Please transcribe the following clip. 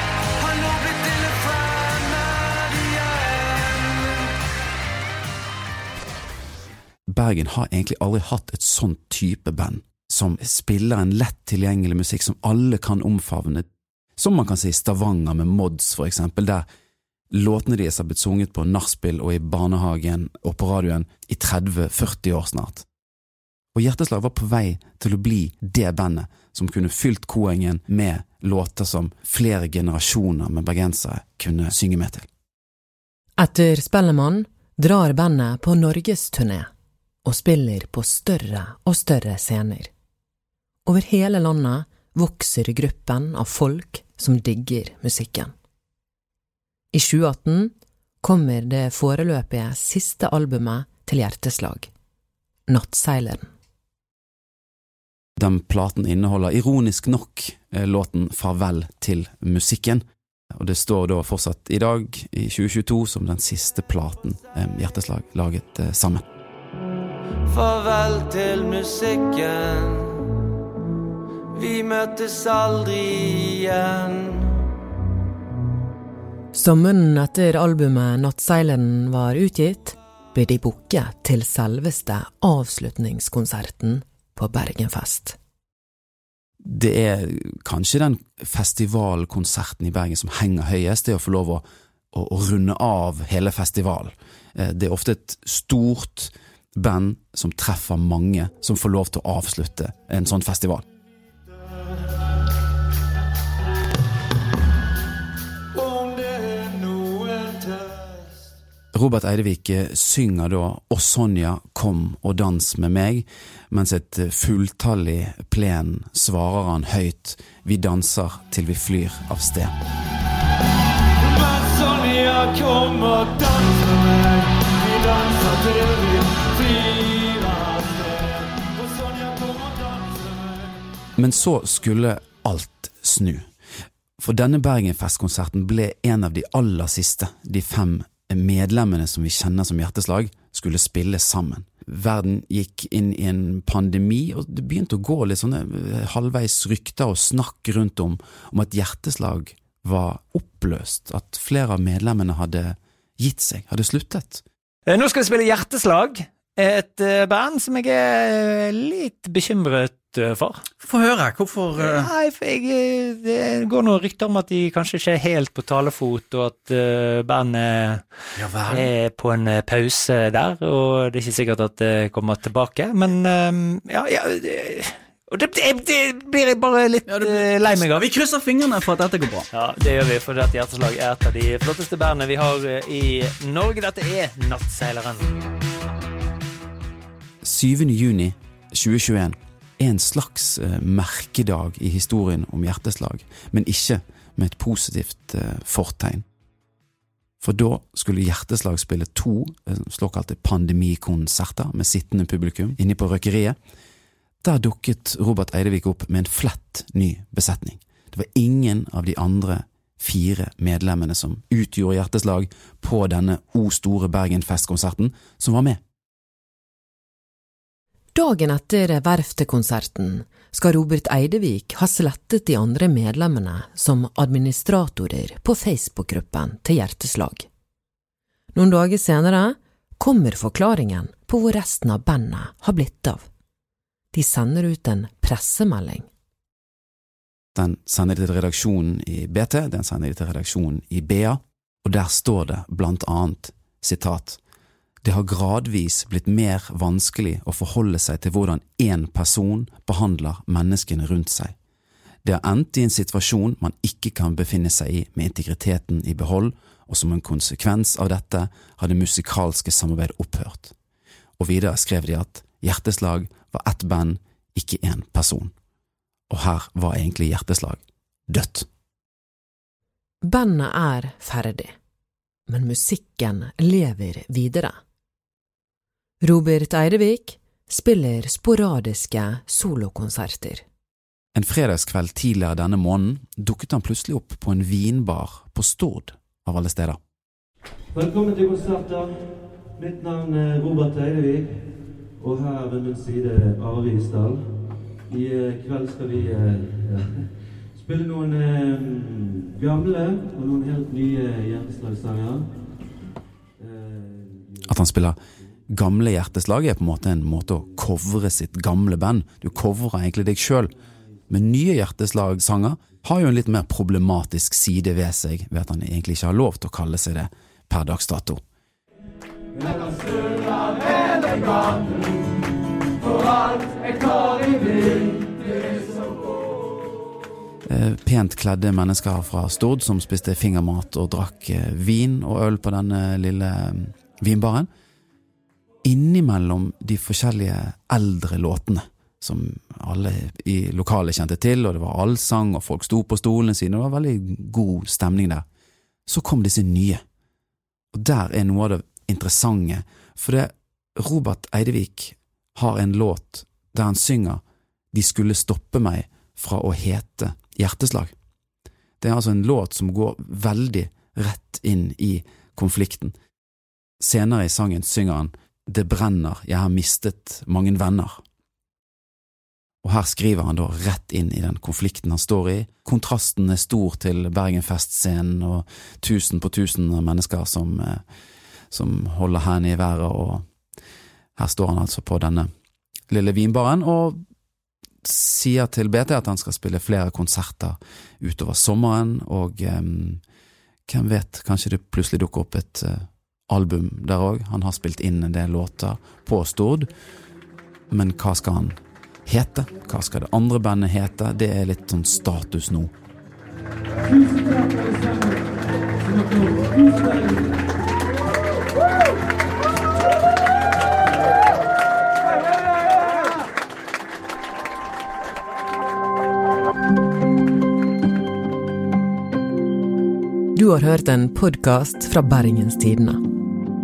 Bergen har egentlig aldri hatt et sånn type band, som spiller en lett tilgjengelig musikk som alle kan omfavne, som man kan si Stavanger med Mods for eksempel, der låtene deres har blitt sunget på nachspiel og i barnehagen og på radioen i 30–40 år snart. Og Hjerteslag var på vei til å bli det bandet som kunne fylt Koengen med låter som flere generasjoner med bergensere kunne synge med til. Etter Spellemann drar bandet på norgesturné og spiller på større og større scener. Over hele landet vokser gruppen av folk som digger musikken. I 2018 kommer det foreløpige siste albumet til Hjerteslag, Nattseileren. Den platen inneholder ironisk nok eh, låten Farvel til musikken, og det står da fortsatt i dag, i 2022, som den siste platen eh, Hjerteslag laget eh, sammen. Farvel til musikken. Vi møtes aldri igjen. Sommeren etter albumet Nattseileren var utgitt, ble de booket til selveste avslutningskonserten på Bergenfest. Det er kanskje den festivalkonserten i Bergen som henger høyest, det å få lov å, å, å runde av hele festivalen. Eh, det er ofte et stort band som treffer mange, som får lov til å avslutte en sånn festival. Robert Eidevik eh, synger da Og Sonja kom og dans med meg, mens et eh, fulltallig plen svarer han høyt Vi danser til vi flyr av sted. Sonja, kom og dans med meg. Vi danser til vi Men så skulle alt snu. For denne Bergenfest-konserten ble en av de aller siste de fem medlemmene som vi kjenner som Hjerteslag, skulle spille sammen. Verden gikk inn i en pandemi, og det begynte å gå litt sånne eh, halvveis rykter og snakk rundt om, om at Hjerteslag var oppløst, at flere av medlemmene hadde gitt seg, hadde sluttet. Eh, nå skal vi spille Hjerteslag, et eh, band som jeg er litt bekymret Eh, for. Få høre. Hvorfor uh... Nei, for jeg, eh, Det går noen rykter om at de kanskje ikke er helt på talefot, og at uh, bandet ja, er på en pause der. Og det er ikke sikkert at det kommer tilbake, men um, ja, ja det, og det, det, det, blir jeg bare litt ja, blir, lei meg av. Vi krysser fingrene for at dette går bra. Ja, det gjør vi, for dette hjerteslag er et av de flotteste bandene vi har i Norge. Dette er Nattseileren. 7. juni 2021 er en slags eh, merkedag i historien om hjerteslag, men ikke med et positivt eh, fortegn. For da skulle Hjerteslag spille to eh, såkalte pandemikonserter med sittende publikum inne på røkeriet. Der dukket Robert Eidevik opp med en flett ny besetning. Det var ingen av de andre fire medlemmene som utgjorde Hjerteslag på denne O store Bergen festkonserten, som var med. Dagen etter Verftet-konserten skal Robert Eidevik ha slettet de andre medlemmene som administratorer på Facebook-gruppen til Hjerteslag. Noen dager senere kommer forklaringen på hvor resten av bandet har blitt av. De sender ut en pressemelding. Den sender de til redaksjonen i BT, den sender de til redaksjonen i BA, og der står det blant annet sitat det har gradvis blitt mer vanskelig å forholde seg til hvordan én person behandler menneskene rundt seg. Det har endt i en situasjon man ikke kan befinne seg i med integriteten i behold, og som en konsekvens av dette har det musikalske samarbeidet opphørt. Og videre skrev de at Hjerteslag var ett band, ikke én person. Og her var egentlig Hjerteslag dødt. Bandet er ferdig men musikken lever videre. Robert Eidevik spiller sporadiske solokonserter. En fredagskveld tidligere denne måneden dukket han plutselig opp på en vinbar på Stord, av alle steder. Velkommen til konserter. Mitt navn er Robert Eidevik, og her ved min side Are Isdal. I eh, kveld skal vi ja, spille noen eh, gamle og noen helt nye hjerteslagsanger. Eh, At han spiller gamle hjerteslag er på en måte en måte å covre sitt gamle band. Du covrer egentlig deg sjøl. Men nye hjerteslagsanger har jo en litt mer problematisk side ved seg, ved at han egentlig ikke har lov til å kalle seg det per dags dato. Eh, Pent kledde mennesker fra Stord som spiste fingermat og drakk eh, vin og øl på denne lille eh, vinbaren. Innimellom de forskjellige eldre låtene som alle i lokalet kjente til, og det var allsang, og folk sto på stolene sine, og det var veldig god stemning der. Så kom disse nye. Og der er noe av det interessante, for det Robert Eidevik har en låt der han synger De skulle stoppe meg fra å hete hjerteslag. Det er altså en låt som går veldig rett inn i konflikten. Senere i sangen synger han Det brenner, jeg har mistet mange venner. Og her skriver han da rett inn i den konflikten han står i. Kontrasten er stor til Bergenfestscenen og tusen på tusen mennesker som, eh, som holder hendene i været, og her står han altså på denne lille vinbaren og sier til BT at han skal spille flere konserter utover sommeren, og eh, hvem vet, kanskje det plutselig dukker opp et eh, album der òg. Han har spilt inn en del låter på Stord, men hva skal han hete? Hva skal det andre bandet hete? Det er litt sånn status nå. Du har hørt en podkast fra Bergens Tidende.